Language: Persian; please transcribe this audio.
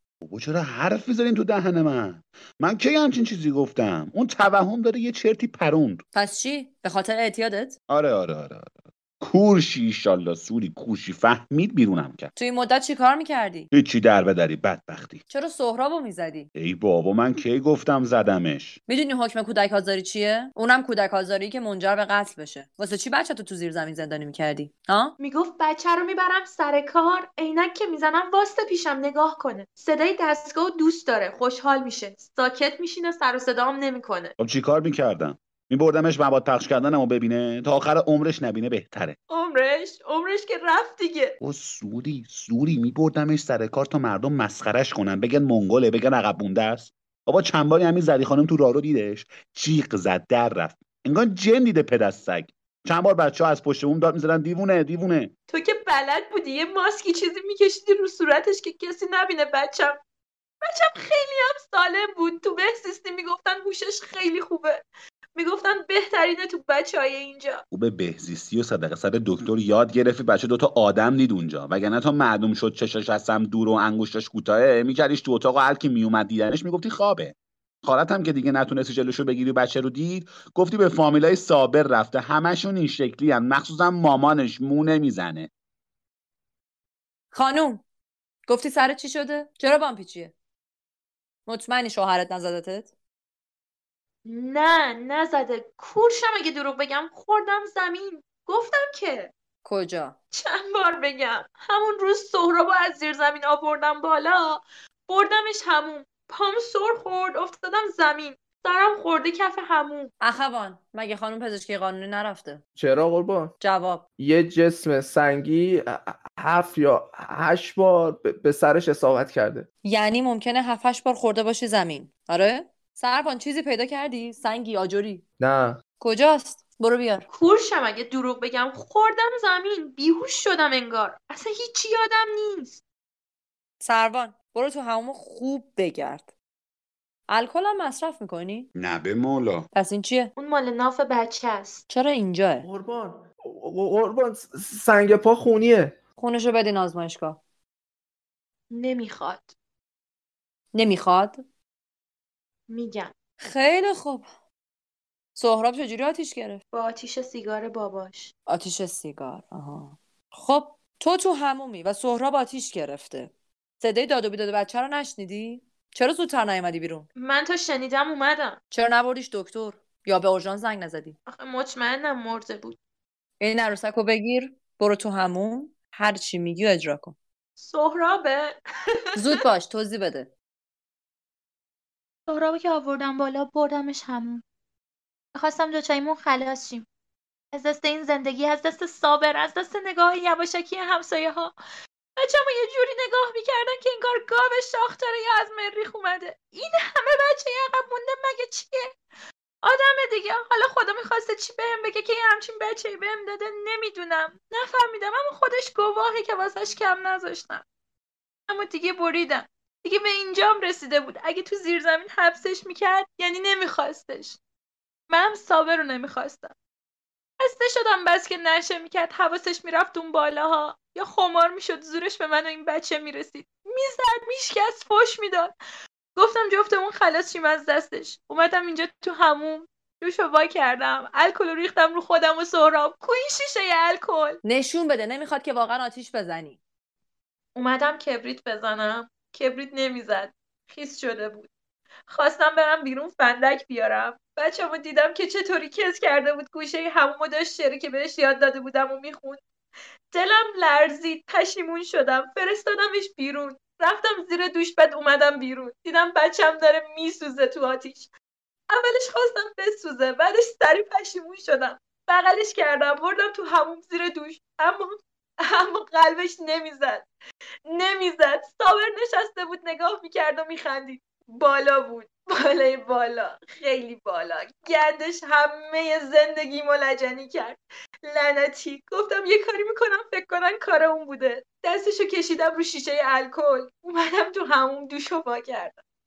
بابا چرا حرف میزنین تو دهن من من کی همچین چیزی گفتم اون توهم داره یه چرتی پروند پس چی؟ به خاطر اعتیادت؟ آره آره آره, آره. کورشی ایشالله سوری کورشی فهمید بیرونم کرد تو این مدت چی کار میکردی؟ هیچی در بدری بدبختی چرا سهرابو میزدی؟ ای بابا من کی گفتم زدمش میدونی حکم کودک آزاری چیه؟ اونم کودک آزاری که منجر به قتل بشه. واسه چی بچه تو تو زیر زمین زندانی میکردی؟ ها؟ میگفت بچه رو میبرم سر کار عینک که میزنم واسطه پیشم نگاه کنه صدای دستگاه و دوست داره خوشحال میشه ساکت میشینه سر و صدام نمیکنه خب چیکار میکردم میبردمش مواد پخش کردنمو ببینه تا آخر عمرش نبینه بهتره عمرش عمرش که رفت دیگه او سوری سوری میبردمش سر کار تا مردم مسخرش کنن بگن منگله بگن عقب مونده است بابا چند باری همین زری خانم تو رارو دیدش جیغ زد در رفت انگار جن دیده پدست سگ چند بار بچه ها از پشت بوم داد میزدن دیوونه دیوونه تو که بلد بودی یه ماسکی چیزی میکشیدی رو صورتش که کسی نبینه بچم بچم خیلی هم سالم بود تو بهزیستی میگفتن هوشش خیلی خوبه میگفتن بهترینه تو بچه های اینجا او به بهزیستی و صدقه سر دکتر یاد گرفت بچه دوتا آدم دید اونجا وگرنه تا معلوم شد چشاش از هم دور و انگشتاش کوتاهه میکردیش تو اتاق و هر کی میومد دیدنش میگفتی خوابه خالت هم که دیگه نتونستی جلوشو بگیری و بچه رو دید گفتی به فامیلای صابر رفته همشون این شکلی هم مخصوصا مامانش مو نمیزنه خانوم گفتی سر چی شده؟ چرا بام پیچیه؟ مطمئنی شوهرت نزدتت؟ نه نزده کورشم اگه دروغ بگم خوردم زمین گفتم که کجا؟ چند بار بگم همون روز سهرابو از زیر زمین آوردم بالا بردمش هموم پام سر خورد افتادم زمین سرم خورده کف هموم اخوان مگه خانم پزشکی قانونی نرفته؟ چرا قربان جواب یه جسم سنگی هفت یا هشت بار به- به سرش اصابت کرده یعنی ممکنه هفتش بار خورده باشی زمین آره؟ سربان چیزی پیدا کردی؟ سنگی آجری نه کجاست؟ برو بیار کورشم اگه دروغ بگم خوردم زمین بیهوش شدم انگار اصلا هیچی یادم نیست سروان برو تو همون خوب بگرد الکل هم مصرف میکنی؟ نه به مولا پس این چیه؟ اون مال ناف بچه است چرا اینجاه؟ قربان قربان س- سنگ پا خونیه خونشو بدین آزمایشگاه نمیخواد نمیخواد؟ میگم خیلی خوب سهراب چجوری آتیش گرفت؟ با آتیش سیگار باباش آتیش سیگار آها خب تو تو همومی و سهراب آتیش گرفته صدای داد و بیداد بچه رو نشنیدی چرا زودتر نیومدی بیرون من تا شنیدم اومدم چرا نبردیش دکتر یا به اورژانس زنگ نزدی آخه مطمئنم مرده بود این عروسک رو بگیر برو تو هموم هر چی میگی و اجرا کن سهرابه زود باش توضیح بده سهرابو که آوردم بالا بردمش همون میخواستم دوچایمون خلاص شیم از دست این زندگی از دست صابر از دست نگاه یواشکی همسایه ها بچه ما یه جوری نگاه میکردن که انگار گاو شاخ داره یا از مریخ اومده این همه بچه یه عقب مونده مگه چیه آدم دیگه آقا حالا خدا میخواسته چی بهم بگه که یه همچین بچه بهم داده نمیدونم نفهمیدم اما خودش گواهه که واسش کم نذاشتم اما دیگه بریدم دیگه به اینجام رسیده بود اگه تو زیرزمین حبسش میکرد یعنی نمیخواستش منم صابر رو نمیخواستم خسته شدم بس که نشه میکرد حواسش میرفت اون بالاها یا خمار میشد زورش به من و این بچه میرسید میزد میشکست فش میداد گفتم جفتمون خلاص شیم از دستش اومدم اینجا تو هموم دوش رو وا کردم الکل رو ریختم رو خودم و سهراب کو این شیشه الکل نشون بده نمیخواد که واقعا آتیش بزنی اومدم کبریت بزنم کبریت نمیزد خیس شده بود خواستم برم بیرون فندک بیارم بچه‌مو دیدم که چطوری کس کرده بود گوشه همومو داشت شعری که بهش یاد داده بودم و میخوند دلم لرزید پشیمون شدم فرستادمش بیرون رفتم زیر دوش بعد اومدم بیرون دیدم بچم داره میسوزه تو آتیش اولش خواستم بسوزه بعدش سری پشیمون شدم بغلش کردم بردم تو هموم زیر دوش اما اما قلبش نمیزد نمیزد صابر نشسته بود نگاه میکرد و میخندید بالا بود بالای بالا خیلی بالا گردش همه زندگی لجنی کرد لعنتی گفتم یه کاری میکنم فکر کنن کار اون بوده دستشو کشیدم رو شیشه الکل اومدم تو همون دوش و وا کردم